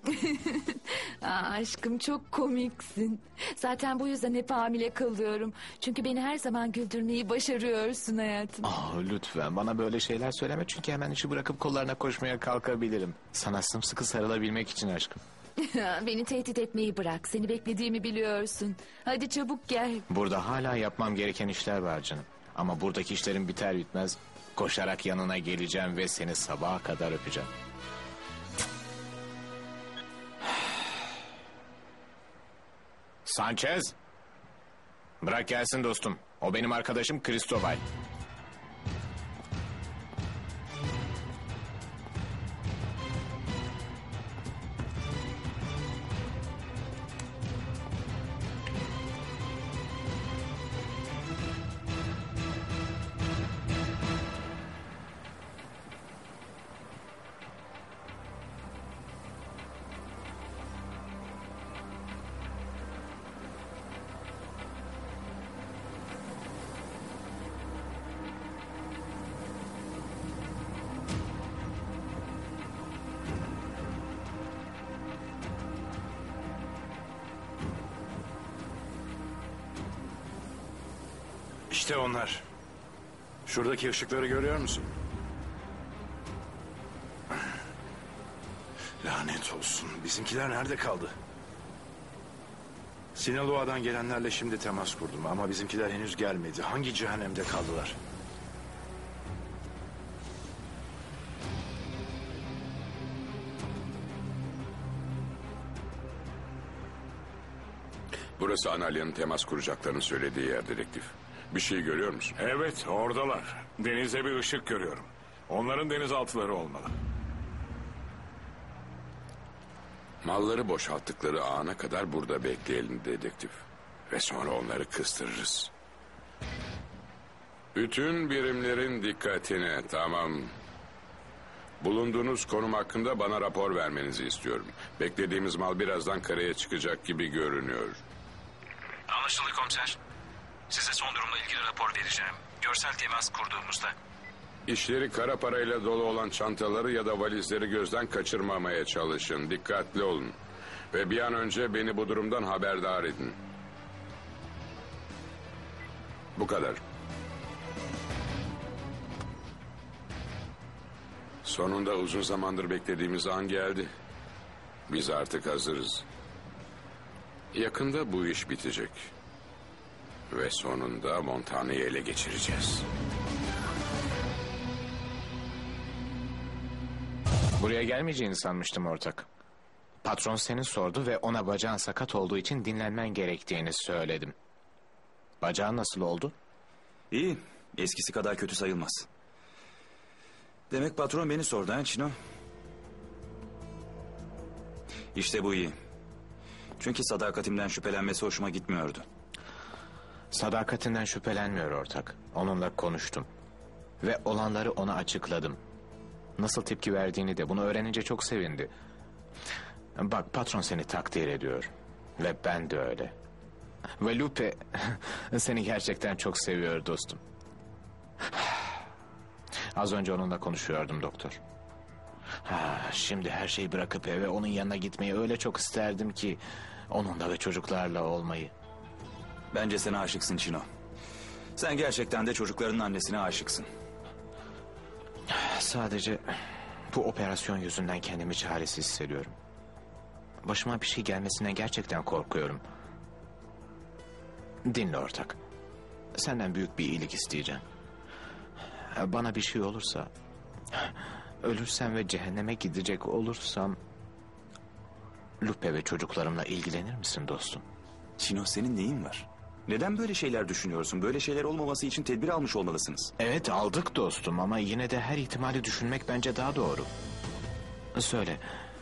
Aa, aşkım çok komiksin. Zaten bu yüzden hep hamile kalıyorum. Çünkü beni her zaman güldürmeyi başarıyorsun hayatım. Ah lütfen bana böyle şeyler söyleme çünkü hemen işi bırakıp kollarına koşmaya kalkabilirim. Sana sımsıkı sarılabilmek için aşkım. beni tehdit etmeyi bırak. Seni beklediğimi biliyorsun. Hadi çabuk gel. Burada hala yapmam gereken işler var canım. Ama buradaki işlerim biter bitmez koşarak yanına geleceğim ve seni sabaha kadar öpeceğim. Sanchez. Bırak gelsin dostum. O benim arkadaşım Cristobal. İşte onlar. Şuradaki ışıkları görüyor musun? Lanet olsun. Bizimkiler nerede kaldı? Sinaloa'dan gelenlerle şimdi temas kurdum ama bizimkiler henüz gelmedi. Hangi cehennemde kaldılar? Burası Analya'nın temas kuracaklarını söylediği yer dedektif. Bir şey görüyor musun? Evet oradalar. Denize bir ışık görüyorum. Onların denizaltıları olmalı. Malları boşalttıkları ana kadar burada bekleyelim dedektif. Ve sonra onları kıstırırız. Bütün birimlerin dikkatine tamam. Bulunduğunuz konum hakkında bana rapor vermenizi istiyorum. Beklediğimiz mal birazdan karaya çıkacak gibi görünüyor. Anlaşıldı komiser. Size son durumla ilgili rapor vereceğim. Görsel temas kurduğumuzda. İşleri kara parayla dolu olan çantaları ya da valizleri gözden kaçırmamaya çalışın. Dikkatli olun. Ve bir an önce beni bu durumdan haberdar edin. Bu kadar. Sonunda uzun zamandır beklediğimiz an geldi. Biz artık hazırız. Yakında bu iş bitecek. Ve sonunda Montana'yı ele geçireceğiz. Buraya gelmeyeceğini sanmıştım ortak. Patron seni sordu ve ona bacağın sakat olduğu için dinlenmen gerektiğini söyledim. Bacağın nasıl oldu? İyi. Eskisi kadar kötü sayılmaz. Demek patron beni sordu ha Çino? İşte bu iyi. Çünkü sadakatimden şüphelenmesi hoşuma gitmiyordu. Sadakatinden şüphelenmiyor ortak. Onunla konuştum. Ve olanları ona açıkladım. Nasıl tepki verdiğini de bunu öğrenince çok sevindi. Bak patron seni takdir ediyor. Ve ben de öyle. Ve Lupe seni gerçekten çok seviyor dostum. Az önce onunla konuşuyordum doktor. Ha, şimdi her şeyi bırakıp eve onun yanına gitmeyi öyle çok isterdim ki... ...onunla ve çocuklarla olmayı. Bence sen aşıksın Çino. Sen gerçekten de çocukların annesine aşıksın. Sadece bu operasyon yüzünden kendimi çaresiz hissediyorum. Başıma bir şey gelmesinden gerçekten korkuyorum. Dinle ortak. Senden büyük bir iyilik isteyeceğim. Bana bir şey olursa... Ölürsem ve cehenneme gidecek olursam... Lupe ve çocuklarımla ilgilenir misin dostum? Çino senin neyin var? Neden böyle şeyler düşünüyorsun? Böyle şeyler olmaması için tedbir almış olmalısınız. Evet aldık dostum ama yine de her ihtimali düşünmek bence daha doğru. Söyle.